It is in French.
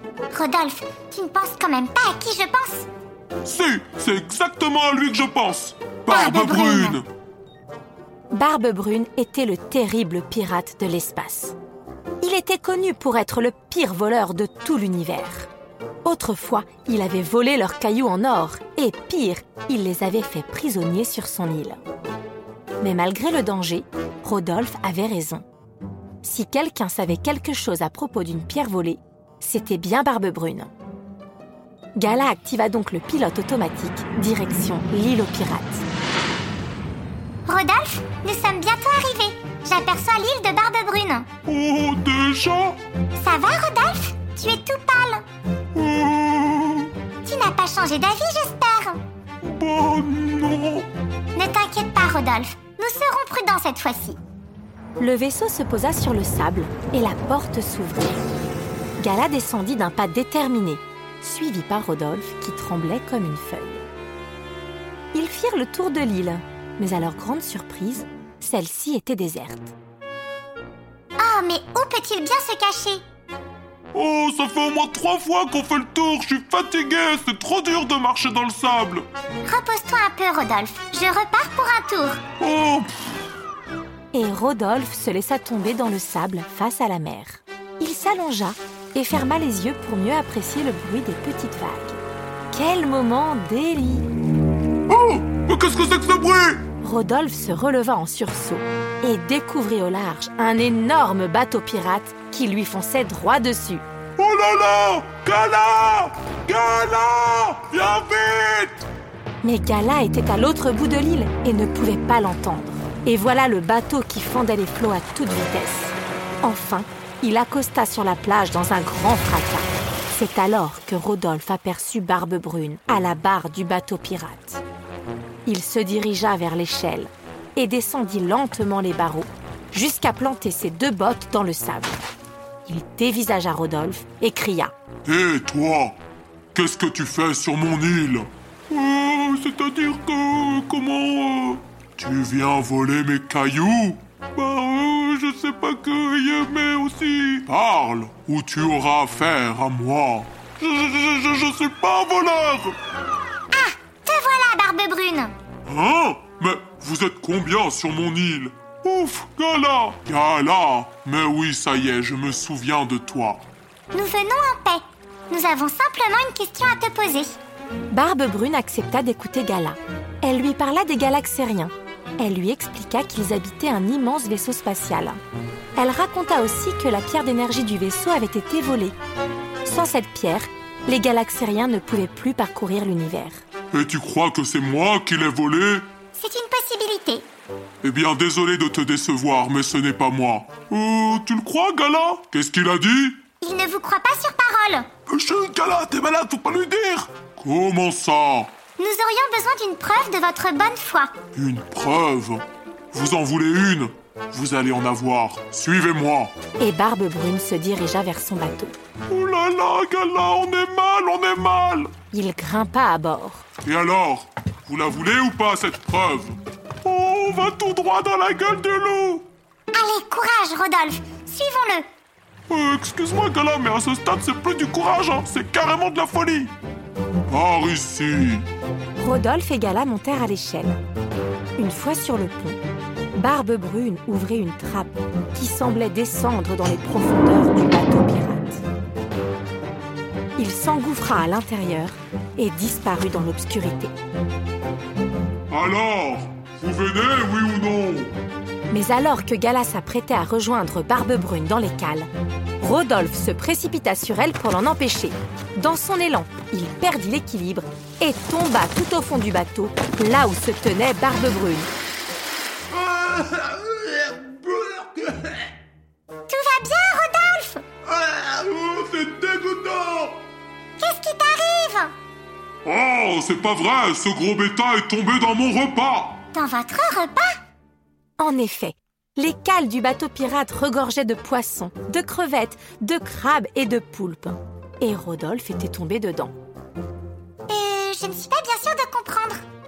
Rodolphe, tu ne penses quand même pas à qui je pense Si, c'est exactement à lui que je pense Barbe brune Barbe Brune était le terrible pirate de l'espace. Il était connu pour être le pire voleur de tout l'univers. Autrefois, il avait volé leurs cailloux en or et pire, il les avait fait prisonniers sur son île. Mais malgré le danger, Rodolphe avait raison. Si quelqu'un savait quelque chose à propos d'une pierre volée, c'était bien Barbe Brune. Gala activa donc le pilote automatique, direction l'île aux pirates. Rodolphe, nous sommes bientôt arrivés. J'aperçois l'île de Barbe Brune. Oh, déjà Ça va, Rodolphe Tu es tout pâle. Euh, Tu n'as pas changé d'avis, j'espère. Bah, non Ne t'inquiète pas, Rodolphe. Nous serons prudents cette fois-ci. Le vaisseau se posa sur le sable et la porte s'ouvrit. Gala descendit d'un pas déterminé, suivi par Rodolphe qui tremblait comme une feuille. Ils firent le tour de l'île, mais à leur grande surprise, celle-ci était déserte. Oh, mais où peut-il bien se cacher Oh, ça fait au moins trois fois qu'on fait le tour, je suis fatigué, c'est trop dur de marcher dans le sable Repose-toi un peu, Rodolphe. Je repars pour un tour. Oh, Et Rodolphe se laissa tomber dans le sable face à la mer. Il s'allongea et ferma les yeux pour mieux apprécier le bruit des petites vagues. Quel moment délicieux oh Mais qu'est-ce que c'est que ce bruit Rodolphe se releva en sursaut et découvrit au large un énorme bateau pirate qui lui fonçait droit dessus. Oh là là Gala Gala Viens vite Mais Gala était à l'autre bout de l'île et ne pouvait pas l'entendre. Et voilà le bateau qui fendait les flots à toute vitesse. Enfin, il accosta sur la plage dans un grand fracas. C'est alors que Rodolphe aperçut Barbe Brune à la barre du bateau pirate. Il se dirigea vers l'échelle et descendit lentement les barreaux jusqu'à planter ses deux bottes dans le sable. Il dévisagea Rodolphe et cria Hé toi Qu'est-ce que tu fais sur mon île Euh, C'est-à-dire que... comment... euh, tu viens voler mes cailloux Bah euh, je sais pas que y est, mais aussi... Parle ou tu auras affaire à moi Je, je, je, je- je suis pas un voleur Te voilà, Barbe Brune. Hein Mais vous êtes combien sur mon île Ouf, Gala Gala Mais oui, ça y est, je me souviens de toi. Nous venons en paix. Nous avons simplement une question à te poser. Barbe Brune accepta d'écouter Gala. Elle lui parla des galaxériens, Elle lui expliqua qu'ils habitaient un immense vaisseau spatial. Elle raconta aussi que la pierre d'énergie du vaisseau avait été volée. Sans cette pierre, les galaxériens ne pouvaient plus parcourir l'univers. Et tu crois que c'est moi qui l'ai volé C'est une possibilité. Eh bien, désolé de te décevoir, mais ce n'est pas moi. Euh, tu le crois, Gala Qu'est-ce qu'il a dit Il ne vous croit pas sur parole. Euh, Je suis Gala, t'es malade, faut pas lui dire Comment ça Nous aurions besoin d'une preuve de votre bonne foi. Une preuve Vous en voulez une Vous allez en avoir. Suivez-moi. Et Barbe Brune se dirigea vers son bateau. Ouh là là, Gala, on est mal, on est mal Il grimpa à bord. Et alors Vous la voulez ou pas, cette preuve Oh, on va tout droit dans la gueule de l'eau Allez, courage, Rodolphe. Suivons-le. Euh, Excuse-moi, Gala, mais à ce stade, c'est plus du courage, hein, c'est carrément de la folie Par ici Rodolphe et Gala montèrent à l'échelle. Une fois sur le pont, Barbe Brune ouvrait une trappe qui semblait descendre dans les profondeurs du bateau pirate. Il s'engouffra à l'intérieur et disparut dans l'obscurité. Alors Vous venez, oui ou non Mais alors que Gala s'apprêtait à rejoindre Barbe Brune dans les cales, Rodolphe se précipita sur elle pour l'en empêcher. Dans son élan, il perdit l'équilibre et tomba tout au fond du bateau, là où se tenait Barbe Brune. Tout va bien, Rodolphe C'est dégoûtant Qu'est-ce qui t'arrive Oh, c'est pas vrai, ce gros bêta est tombé dans mon repas Dans votre repas En effet, les cales du bateau pirate regorgeaient de poissons, de crevettes, de crabes et de poulpes. Et Rodolphe était tombé dedans. Euh, je ne suis pas bien sûre de comprendre.